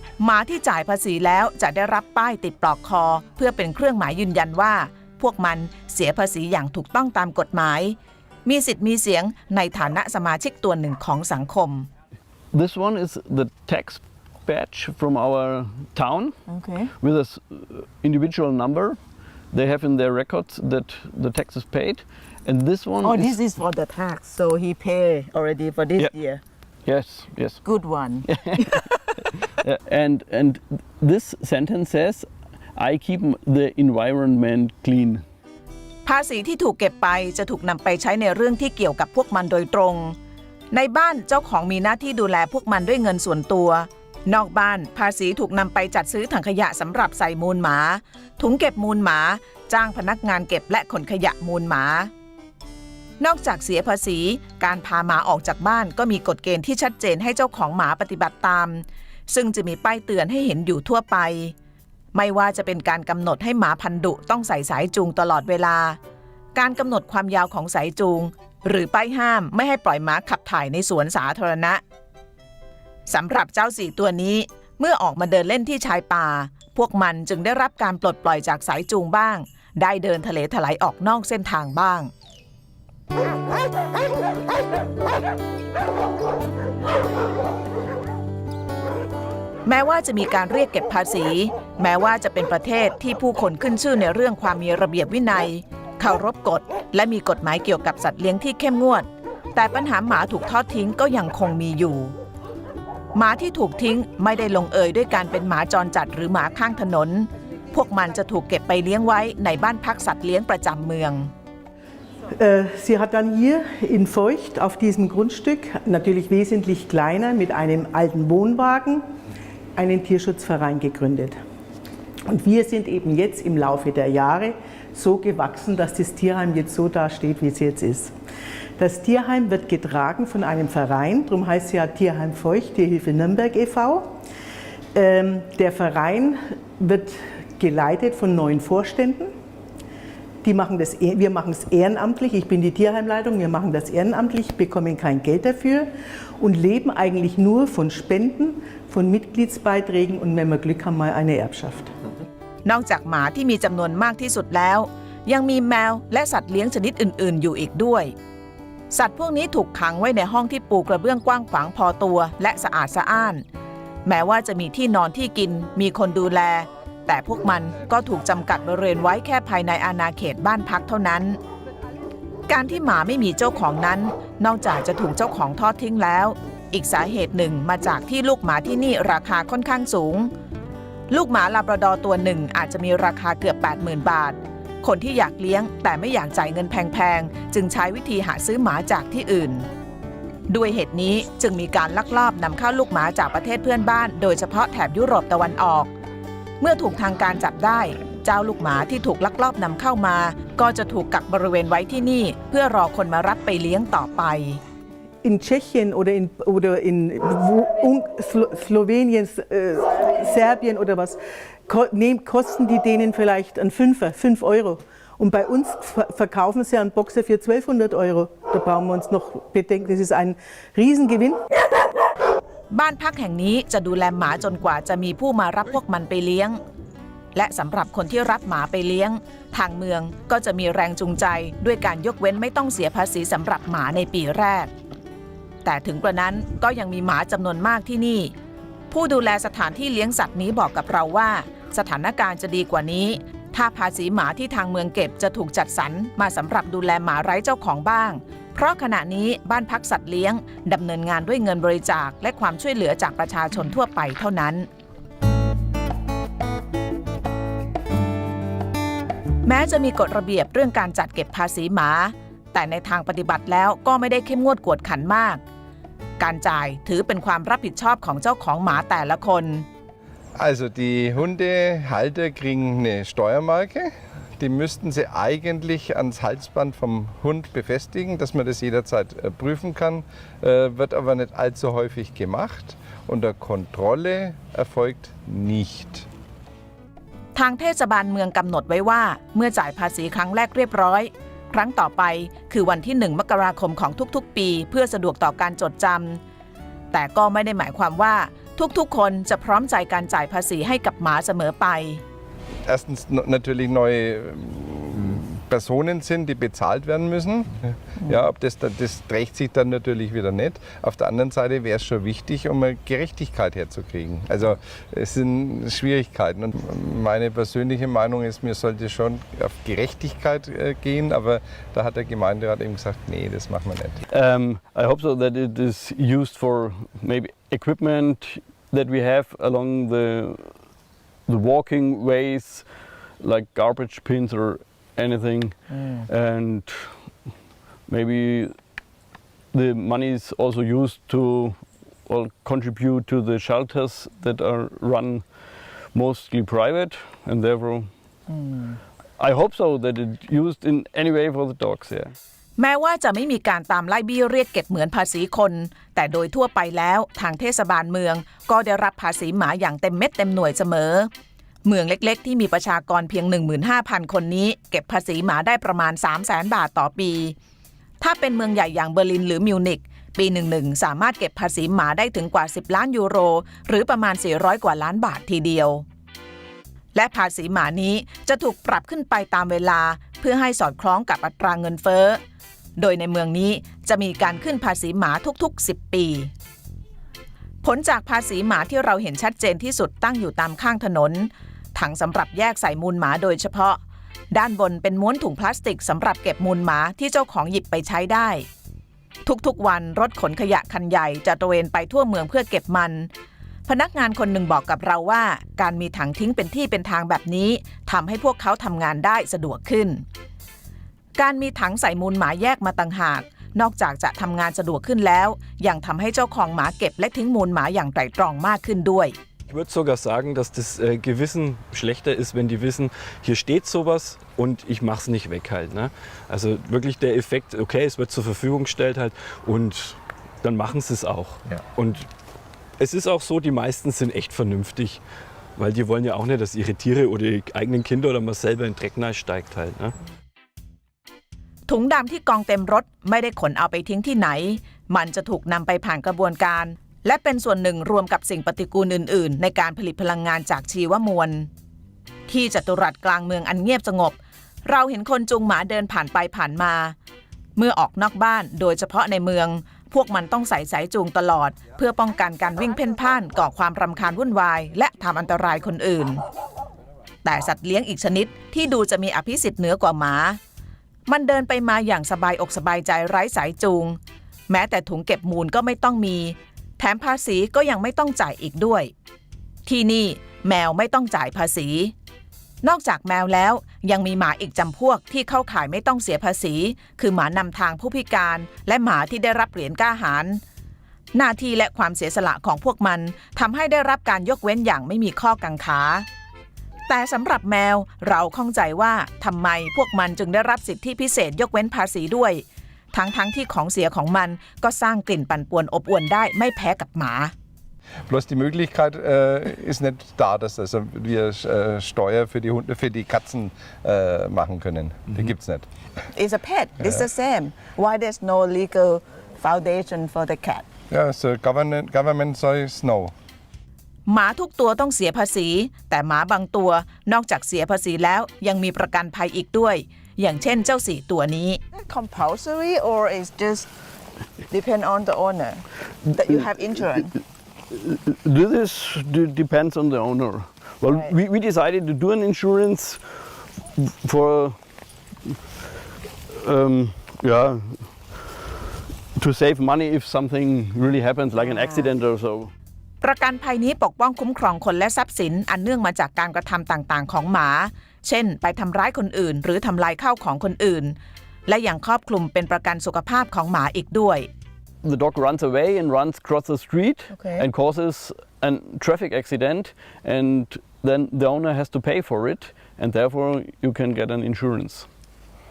หมาที่จ่ายภาษีแล้วจะได้รับป้ายติดปลอกคอ เพื่อเป็นเครื่องหมายยืนยันว่า พวกมันเสียภาษีอย่างถูกต้องตามกฎหมาย มีสิทธิ์มีเสียงในฐานะสมาชิกตัวหนึ่งของสังคม This one is the text badge from our town okay. with a uh, individual number. They have in their records that the tax is paid, and this one. Oh, is this is for the tax. So he paid already for this yeah. year. Yes. Yes. Good one. and and this sentence says, "I keep the environment clean." ภาษีที่ถูกเก็บไปจะถูกนำไปใช้ในเรื่องที่เกี่ยวกับพวกมันโดยตรง ในบ้านเจ้าของมีหน้าที่ดูแลพวกมันด้วยเงินส่วนตัว นอกบ้านภาษีถูกนำไปจัดซื้อถังขยะสำหรับใส่มูลหมา ถุงเก็บมูลหมา จ้างพนักงานเก็บและขนขยะมูลหมา นอกจากเสียภาษี การพาหมาออกจากบ้านก็มีกฎเกณฑ์ที่ชัดเจนให้เจ้าของหมาปฏิบัติตาม ซึ่งจะมีป้ายเตือนให้เห็นอยู่ทั่วไป ไม่ว่าจะเป็นการกำหนดให้หมาพันธุต้องใส่สายจูงตลอดเวลา การกำหนดความยาวของสายจูง หรือป้ายห้ามไม่ให้ปล่อยหมาขับถ่ายในสวนสาธารณะสำหรับเจ้าสี่ตัวนี้ เมื่อออกมาเดินเล่นที่ชายป่า พวกมันจึงได้รับการปลดปล่อยจากสายจูงบ้าง ได้เดินทะเลถลายออกนอกเส้นทางบ้าง แม้ว่าจะมีการเรียกเก็บภาษี แม้ว่าจะเป็นประเทศที่ผู้คนขึ้นชื่อในเรื่องความมีระเบียบวินัยเคารพกฎ และมีกฎหมายเกี่ยวกับสัตว์เลี้ยงที่เข้มงวด แต่ปัญหาหมาถูกทอดทิ้งก็ยังคงมีอยู่ หมาที่ถูกทิ้งไม่ได้ลงเอยด้วยการเป็นหมาจรจัดหรือหมาข้างถนน พวกมันจะถูกเก็บไปเลี้ยงไว้ในบ้านพักสัตว์เลี้ยงประจำเมือง Sie hat dann hier in Feucht auf diesem Grundstück, natürlich wesentlich kleiner, mit einem alten Wohnwagen, einen Tierschutzverein gegründet. Und wir sind eben jetzt im Laufe der Jahre so gewachsen, dass das Tierheim jetzt so dasteht, wie es jetzt ist. Das Tierheim wird getragen von einem Verein, darum heißt es ja Tierheim Feucht, Tierhilfe Nürnberg e.V. Ähm, der Verein wird geleitet von neun Vorständen. Die machen das, eh, wir machen es ehrenamtlich. Ich bin die Tierheimleitung, wir machen das ehrenamtlich, bekommen kein Geld dafür und leben eigentlich nur von Spenden, von Mitgliedsbeiträgen und wenn wir Glück haben, mal eine Erbschaft. นอกจากหมาที่มีจำนวนมากที่สุดแล้ว ยังมีแมวและสัตว์เลี้ยงชนิดอื่น ๆ อยู่อีกด้วย สัตว์พวกนี้ถูกขังไว้ในห้องที่ปูกระเบื้องกว้างขวางพอตัวและสะอาดสะอ้าน แม้ว่าจะมีที่นอนที่กิน มีคนดูแล แต่พวกมันก็ถูกจำกัดบริเวณไว้แค่ภายในอาณาเขตบ้านพักเท่านั้น การที่หมาไม่มีเจ้าของนั้น นอกจากจะถูกเจ้าของทอดทิ้งแล้ว อีกสาเหตุหนึ่งมาจากที่ลูกหมาที่นี่ราคาค่อนข้างสูง ลูกหมาลาบราดอร์ตัวหนึ่งอาจจะมีราคาเกือบ 80,000 บาท คนที่อยากเลี้ยงแต่ไม่อยากจ่ายเงินแพงๆ จึงใช้วิธีหาซื้อหมาจากที่อื่นด้วยเหตุนี้จึงมีการลักลอบนำเข้าลูกหมาจากประเทศเพื่อนบ้าน โดยเฉพาะแถบยุโรปตะวันออก เมื่อถูกทางการจับได้ เจ้าลูกหมาที่ถูกลักลอบนำเข้ามา ก็จะถูกกักบริเวณไว้ที่นี่ เพื่อรอคนมารับไปเลี้ยงต่อไป In Tschechien oder in, oder in Slowenien, äh, Serbien oder was, kosten die denen vielleicht einen Fünfer, 5 Euro. Und bei uns ver- verkaufen sie einen Boxer für 1200 Euro. Da brauchen wir uns noch bedenken, das ist ein Riesengewinn. บ้านพักแห่งนี้จะดูแลหมาจนกว่าจะมีผู้มารับพวกมันไปเลี้ยง และสำหรับคนที่รับหมาไปเลี้ยง ทางเมืองก็จะมีแรงจูงใจด้วยการยกเว้นไม่ต้องเสียภาษีสำหรับหมาในปีแรก แต่ถึงกระนั้นก็ยังมีหมาจำนวนมากที่นี่ ผู้ดูแลสถานที่เลี้ยงสัตว์นี้บอกกับเราว่า สถานการณ์จะดีกว่านี้ ถ้าภาษีหมาที่ทางเมืองเก็บจะถูกจัดสรรมาสำหรับดูแลหมาไร้เจ้าของบ้าง เพราะขณะนี้บ้านพักสัตว์เลี้ยงดำเนินงานด้วยเงินบริจาคและความช่วยเหลือจากประชาชนทั่วไปเท่านั้น แม้จะมีกฎระเบียบเรื่องการจัดเก็บภาษีหมา แต่ในทางปฏิบัติแล้วก็ไม่ได้เข้มงวดกวดขันมาก การจ่ายถือเป็นความรับผิดชอบของเจ้าของหมาแต่ละคน Also die Hundehalter kriegen eine Steuermarke. Die müssten Sie eigentlich ans Halsband vom Hund befestigen, dass man das jederzeit prüfen kann, wird aber nicht allzu häufig gemacht. Unter Kontrolle erfolgt nicht. ทางเทศบาลเมืองกำหนดไว้ว่า เมื่อจ่ายภาษีครั้งแรกเรียบร้อย ครั้งต่อไปคือวันที่ 1 มกราคมของทุกๆ ปี เพื่อสะดวกต่อการจดจำแต่ก็ไม่ได้หมายความว่า ทุกๆ คนจะพร้อมใจการจ่ายภาษีให้กับหมาเสมอไป Erstens natürlich neue ähm, Personen sind, die bezahlt werden müssen. Ja, ob das, das trägt sich dann natürlich wieder nicht. Auf der anderen Seite wäre es schon wichtig, um eine Gerechtigkeit herzukriegen. Also es sind Schwierigkeiten. Und meine persönliche Meinung ist, mir sollte schon auf Gerechtigkeit äh, gehen, aber da hat der Gemeinderat eben gesagt, nee, das machen wir nicht. Um, I hope so that it is used for maybe equipment that we have along the the walking ways, like garbage pins or anything, mm. and maybe the money is also used to well, contribute to the shelters that are run mostly private, and therefore, mm. I hope so that it's used in any way for the dogs. Yeah. แม้ว่าจะไม่มีการตามไล่บี้เรียกเก็บเหมือนภาษีคน แต่โดยทั่วไปแล้วทางเทศบาลเมือง ก็ได้รับภาษีหมาอย่างเต็มเม็ดเต็มหน่วยเสมอ เมืองเล็กๆ ที่มีประชากรเพียง 15,000 คนนี้ เก็บภาษีหมาได้ประมาณ 300,000 บาทต่อปี ถ้าเป็นเมืองใหญ่อย่างเบอร์ลินหรือมิวนิกปีหนึ่งๆสามารถเก็บภาษีหมาได้ถึงกว่า 10 ล้านยูโร หรือประมาณ 400 กว่าล้านบาททีเดียว และภาษีหมานี้จะถูกปรับขึ้นไปตามเวลา เพื่อให้สอดคล้องกับอัตราเงินเฟ้อ โดยในเมืองนี้จะมีการขึ้นภาษีหมาทุกๆ 10 ปี ผลจากภาษีหมาที่เราเห็นชัดเจนที่สุดตั้งอยู่ตามข้างถนน ถังสำหรับแยกใส่มูลหมาโดยเฉพาะ ด้านบนเป็นม้วนถุงพลาสติกสำหรับเก็บมูลหมาที่เจ้าของหยิบไปใช้ได้ ทุกๆ วันรถขนขยะคันใหญ่จะตระเวนไปทั่วเมืองเพื่อเก็บมัน พนักงานคนหนึ่งบอกกับเราว่า การมีถังทิ้งเป็นที่เป็นทางแบบนี้ทำให้พวกเขาทำงานได้สะดวกขึ้น การมีถังใส่มูลหมาแยกมาต่างหาก นอกจากจะทำงานสะดวกขึ้นแล้ว ยังทำให้เจ้าของหมาเก็บและทิ้งมูลหมาอย่างไตร่ตรองมากขึ้นด้วย Ich würde sogar sagen, dass das äh, Gewissen schlechter ist, wenn die wissen, hier steht sowas und ich mach's nicht weg halt. Ne? Also wirklich der Effekt, okay, es wird zur Verfügung gestellt halt und dann machen sie es auch. Ja. Und es ist auch so, die meisten sind echt vernünftig, weil die wollen ja auch nicht, dass ihre Tiere oder ihre eigenen Kinder oder man selber in Drecknei steigt halt. Ne? ถุงดำที่กองเต็มรถไม่ได้ขนเอาไปทิ้งที่ไหน มันจะถูกนำไปผ่านกระบวนการ และเป็นส่วนหนึ่งรวมกับสิ่งปฏิกูลอื่น ๆ ในการผลิตพลังงานจากชีวมวล ที่จัตุรัสกลางเมืองอันเงียบสงบ เราเห็นคนจูงหมาเดินผ่านไปผ่านมา เมื่อออกนอกบ้านโดยเฉพาะในเมือง พวกมันต้องใส่สายจูงตลอด เพื่อป้องกันการวิ่งเพ่นพ่านก่อความรำคาญวุ่นวาย และทำอันตรายคนอื่น แต่สัตว์เลี้ยงอีกชนิดที่ดูจะมีอภิสิทธิ์เหนือกว่าหมา มันเดินไปมาอย่างสบายอกสบายใจไร้สายจูง แม้แต่ถุงเก็บมูลก็ไม่ต้องมี แถมภาษีก็ยังไม่ต้องจ่ายอีกด้วย ที่นี่แมวไม่ต้องจ่ายภาษี นอกจากแมวแล้วยังมีหมาอีกจำพวกที่เข้าขายไม่ต้องเสียภาษี คือหมานำทางผู้พิการ และหมาที่ได้รับเหรียญก้าหาญหน้าที่และความเสียสละของพวกมันทำให้ได้รับการยกเว้นอย่างไม่มีข้อกังขา แต่สำหรับแมวเราข้องใจว่าทำไมพวกมันจึงได้รับสิทธิพิเศษยกเว้นภาษีด้วย ทั้งๆทที่ของเสียของมันก็สร้างกลิ่นปั่นป่วนอบอวนได้ไม่แพ้กับหมา Bloß die Möglichkeit äh, ist nicht da, dass also wir äh, Steuer für die Hunde, für die Katzen äh, machen können. Die gibt es nicht. It's a pet. It's the same. Why there's no legal foundation for the cat? Ja, so government, government says no. หมาทุกตัวต้องเสียภาษี แต่หมาบางตัวนอกจากเสียภาษีแล้วยังมีประกันภัยอีกด้วย อย่างเช่นเจ้าสี่ตัวนี้ Compulsory or is just depend on the owner that you have insurance? This d- depends on the owner. Well, Right. we, we decided to do an insurance for, um, yeah, to save money if something really happens, like an accident or so. ประกันภัยนี้ปกป้องคุ้มครองคนและทรัพย์สิน อันเนื่องมาจากการกระทำต่างๆ ของหมา เช่น ไปทำร้ายคนอื่น หรือทำลายข้าวของคนอื่น และยังครอบคลุมเป็นประกันสุขภาพของหมาอีกด้วย The dog runs away and runs across the street Okay. and causes a traffic accident, and then the owner has to pay for it, and therefore you can get an insurance.